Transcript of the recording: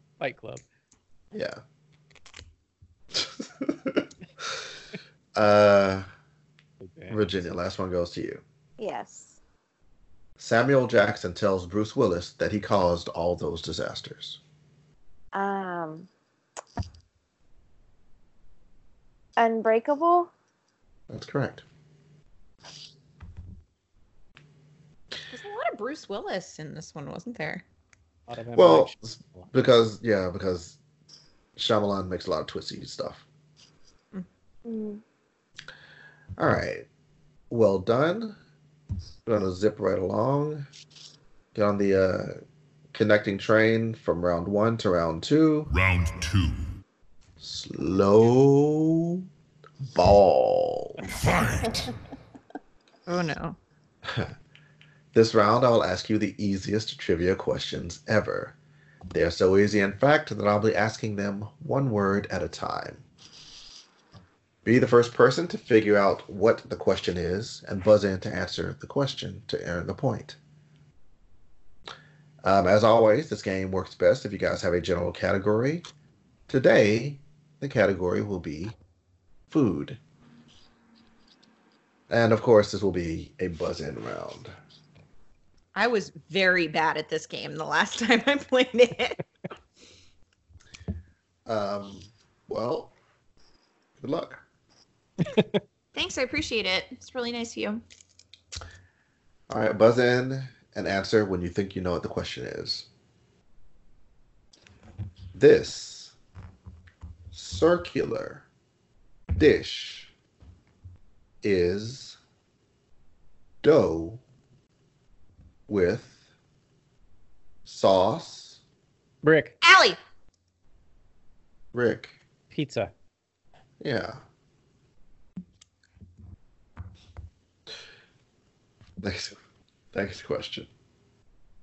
Fight Club. Yeah. uh, Virginia, last one goes to you. yes. Samuel Jackson tells Bruce Willis that he caused all those disasters. Um, Unbreakable. That's correct. There's a lot of Bruce Willis in this one, wasn't there? Lot of Well, action. s- because yeah, because Shyamalan makes a lot of twisty stuff. Mm. All right. Well done. We're gonna zip right along. Get on the uh, connecting train from round one to round two. Round two. Slow ball. Fight. Oh no. This round, I'll ask you the easiest trivia questions ever. They are so easy, in fact, that I'll be asking them one word at a time. Be the first person to figure out what the question is and buzz in to answer the question to earn the point. Um, as always, this game works best if you guys have a general category. Today, the category will be food. And of course, this will be a buzz in round. I was very bad at this game the last time I played it. Um, well, good luck. Thanks, I appreciate it. It's really nice of you. All right, buzz in and answer when you think you know what the question is. This circular dish is dough with sauce. Brick Allie. Rick, pizza. yeah. Next, next question.